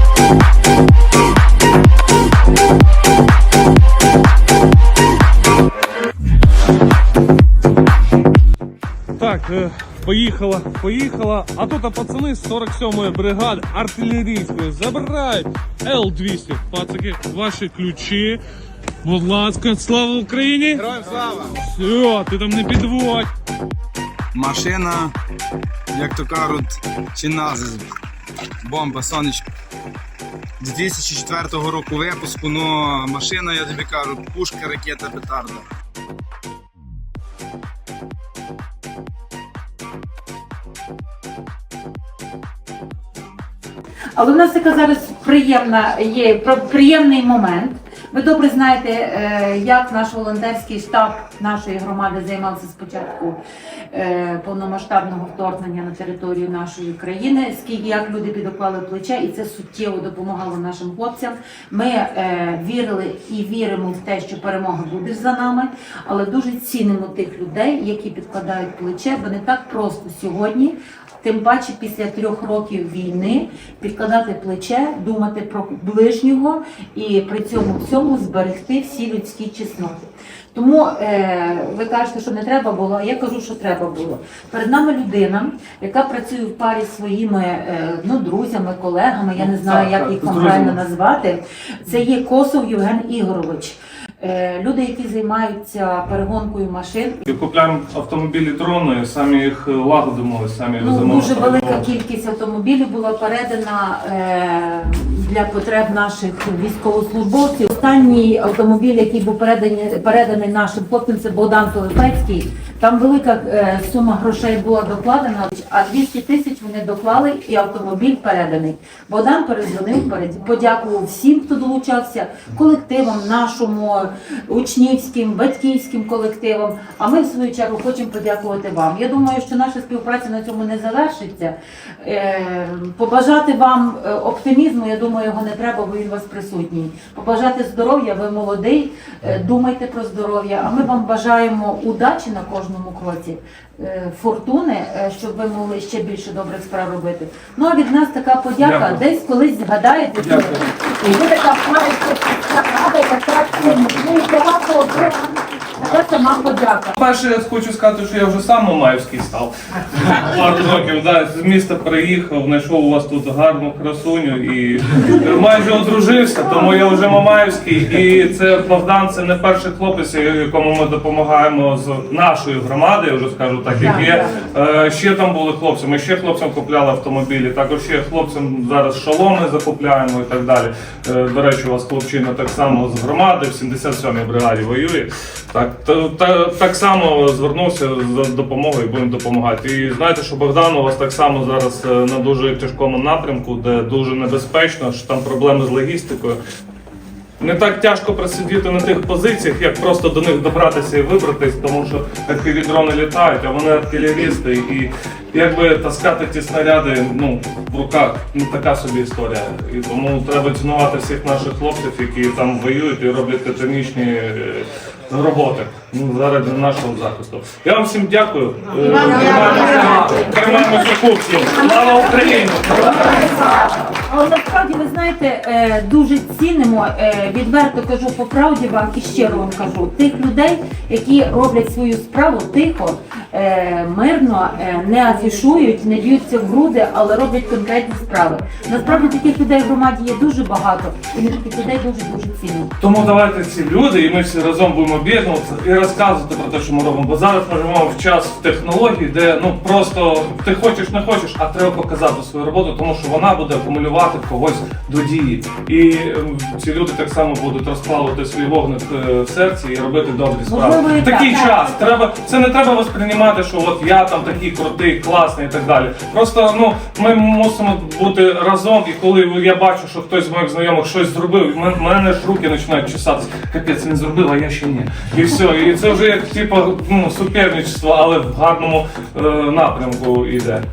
Так, поїхала, поїхала. А тут а пацани з 47-ї бригади артилерійської забирають Л-200. Пацики, ваші ключі. Будь ласка, слава Україні! Героям слава! Все, ти там не підводь. Машина, як то кажуть, чи назис. Бомба, сонечко. 2004 року випуску, ну машина, я тобі кажу, пушка, ракета, петарда. Але в нас така зараз приємна є приємний момент. Ви добре знаєте, е, як наш волонтерський штаб нашої громади займався спочатку е, повномасштабного вторгнення на територію нашої країни, скільки як люди підоклали плече, і це суттєво допомагало нашим хлопцям. Ми е, вірили і віримо в те, що перемога буде за нами, але дуже цінимо тих людей, які підкладають плече, бо не так просто сьогодні Тим паче після трьох років війни підкладати плече, думати про ближнього і при цьому всьому зберегти всі людські чесноти. Тому е, ви кажете, що не треба було, а я кажу, що треба було. Перед нами людина, яка працює в парі зі своїми е, ну, друзями, колегами, я не знаю, як їх правильно назвати. Це є Косов Євген Ігорович. Е, люди, які займаються перегонкою машин, Купляємо автомобілі дрони, самі їх лагодимо, самі Ну, замовили. дуже велика кількість автомобілів була передана е, для потреб наших військовослужбовців. Останній автомобіль, який був переданий, переданий нашим хлопцям, це Богдан Пилипецький. Там велика е, сума грошей була докладена, а 200 тисяч вони доклали і автомобіль переданий. Богдан перезвонив, подякував всім, хто долучався, колективам нашому, учнівським, батьківським колективам. А ми, в свою чергу, хочемо подякувати вам. Я думаю, що наша співпраця на цьому не завершиться. Е, побажати вам е, оптимізму, я думаю, його не треба, бо він у вас присутній. Побажати здоров'я, ви молодий, е, думайте про здоров'я. А ми вам бажаємо удачі на кожному кроці, е, фортуни, е, щоб ви могли ще більше добрих справ робити. Ну а від нас така подяка. Дякую. Десь колись згадаєте. Дякую. і ви така рада, Це сама подяка. Перше, я хочу сказати, що я вже сам Мамаївський став. Пару років да, з міста приїхав, знайшов у вас тут гарну красуню і майже одружився, тому я вже Мамаївський. І це Богдан, це не перший хлопець, якому ми допомагаємо з нашої громади, я вже скажу так, як є. Е, Ще там були хлопці, ми ще хлопцям купляли автомобілі, також ще хлопцям зараз шоломи закупляємо і так далі. Е, До речі, у вас хлопчина так само з громади в 77-й бригаді воює. Так, та, та, так само звернувся за допомогою, будемо допомагати. І знаєте, що Богдан у вас так само зараз е, на дуже тяжкому напрямку, де дуже небезпечно, що там проблеми з логістикою. Не так тяжко просидіти на тих позиціях, як просто до них добратися і вибратись, тому що дрони літають, а вони артилерісти, і якби таскати ті снаряди ну, в руках не така собі історія. І тому треба цінувати всіх наших хлопців, які там воюють і роблять титанічні роботи ну, заради нашого захисту. Я вам всім дякую. Е, Тримаємося- Тримаємося. Слава Україні! Але насправді ви знаєте, е, дуже цінимо, е, відверто кажу по правді вам і щиро вам кажу, тих людей, які роблять свою справу тихо, мирно, не афішують, не б'ються в груди, але роблять конкретні справи. Насправді таких людей в громаді є дуже багато, і ми таких людей дуже дуже цінимо. Тому давайте ці люди, і ми всі разом будемо об'єднуватися розказувати про те, що ми робимо. Бо зараз ми живемо в час технологій, де ну просто ти хочеш, не хочеш, а треба показати свою роботу, тому що вона буде акумулювати когось до дії. І ем, ці люди так само будуть розпалувати свій вогник е, в серці і робити добрі справи. Можливо, і Такий так, час. Треба це не треба восприймати, що от я там такий крутий, класний і так далі. Просто ну ми мусимо бути разом, і коли я бачу, що хтось з моїх знайомих щось зробив, в мен- мене ж руки починають чесатися. Капець, він зробив, а я ще ні. І все. І це вже як типу ну, суперничество, але в гарному е, напрямку йде.